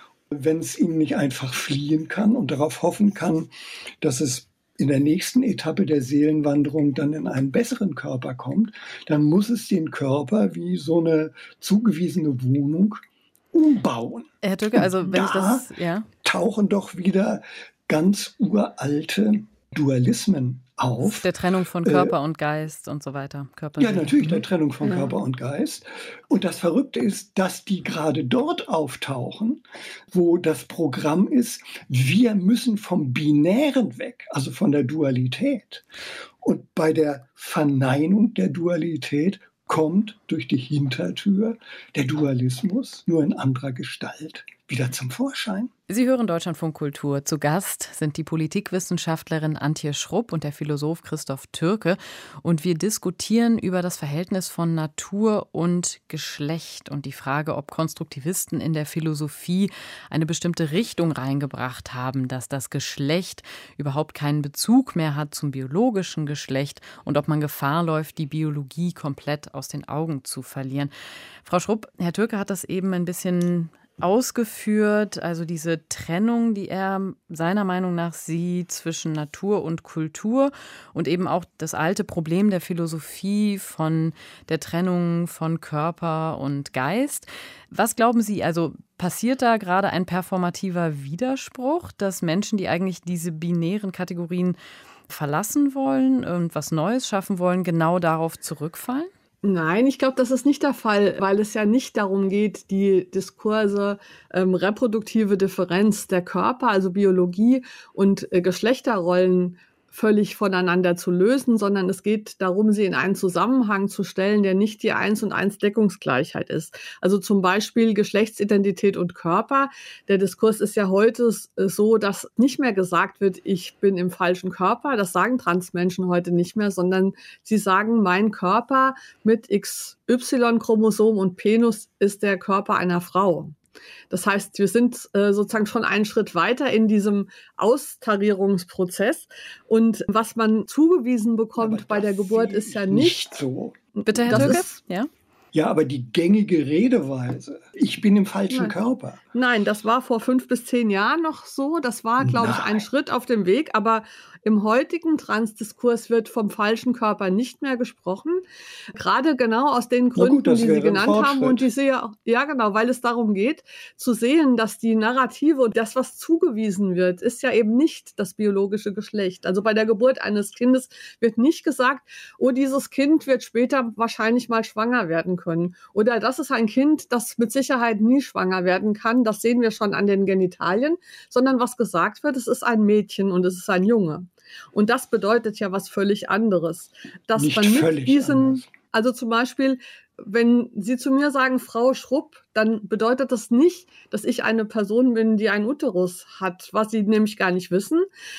wenn es ihn nicht einfach fliehen kann und darauf hoffen kann, dass es in der nächsten Etappe der Seelenwanderung dann in einen besseren Körper kommt, dann muss es den Körper wie so eine zugewiesene Wohnung umbauen. Herr Tücke, also wenn da ich das, ja. tauchen doch wieder ganz uralte Dualismen auf. Der Trennung von Körper äh, und Geist und so weiter. Körper ja, natürlich, der. Trennung von ja. Körper und Geist. Und das Verrückte ist, dass die gerade dort auftauchen, wo das Programm ist, wir müssen vom Binären weg, also von der Dualität. Und bei der Verneinung der Dualität kommt durch die Hintertür der Dualismus nur in anderer Gestalt wieder zum Vorschein. Sie hören Deutschlandfunk Kultur. Zu Gast sind die Politikwissenschaftlerin Antje Schrupp und der Philosoph Christoph Türke. Und wir diskutieren über das Verhältnis von Natur und Geschlecht und die Frage, ob Konstruktivisten in der Philosophie eine bestimmte Richtung reingebracht haben, dass das Geschlecht überhaupt keinen Bezug mehr hat zum biologischen Geschlecht und ob man Gefahr läuft, die Biologie komplett aus den Augen zu verlieren. Frau Schrupp, Herr Türke hat das eben ein bisschen ausgeführt, also diese Trennung, die er seiner Meinung nach sieht zwischen Natur und Kultur und eben auch das alte Problem der Philosophie von der Trennung von Körper und Geist. Was glauben Sie, also passiert da gerade ein performativer Widerspruch, dass Menschen, die eigentlich diese binären Kategorien verlassen wollen und was Neues schaffen wollen, genau darauf zurückfallen? Nein, ich glaube, das ist nicht der Fall, weil es ja nicht darum geht, die Diskurse ähm, reproduktive Differenz der Körper, also Biologie und äh, Geschlechterrollen völlig voneinander zu lösen, sondern es geht darum, sie in einen Zusammenhang zu stellen, der nicht die Eins und Eins Deckungsgleichheit ist. Also zum Beispiel Geschlechtsidentität und Körper. Der Diskurs ist ja heute so, dass nicht mehr gesagt wird, ich bin im falschen Körper. Das sagen Transmenschen heute nicht mehr, sondern sie sagen, mein Körper mit XY-Chromosom und Penus ist der Körper einer Frau. Das heißt, wir sind äh, sozusagen schon einen Schritt weiter in diesem Austarierungsprozess. Und was man zugewiesen bekommt bei der Geburt ist ja nicht, so. Bitte, Herr Türke? Ja. Ja, aber die gängige Redeweise, ich bin im falschen Nein. Körper. Nein, das war vor fünf bis zehn Jahren noch so. Das war, glaube ich, ein Schritt auf dem Weg. Aber im heutigen Transdiskurs wird vom falschen Körper nicht mehr gesprochen. Gerade genau aus den Gründen, gut, die Sie genannt haben. Und die sehe, ja genau, weil es darum geht, zu sehen, dass die Narrative und das, was zugewiesen wird, ist ja eben nicht das biologische Geschlecht. Also bei der Geburt eines Kindes wird nicht gesagt, oh, dieses Kind wird später wahrscheinlich mal schwanger werden können. Oder das ist ein Kind, das mit Sicherheit nie schwanger werden kann. Das sehen wir schon an den Genitalien. Sondern was gesagt wird, es ist ein Mädchen und es ist ein Junge. Und das bedeutet ja was völlig anderes. Dass Nicht man mit diesen, anders. also zum Beispiel, wenn Sie zu mir sagen, Frau Schrupp, dann bedeutet das nicht, dass ich eine Person bin, die einen Uterus hat, was Sie nämlich gar nicht wissen,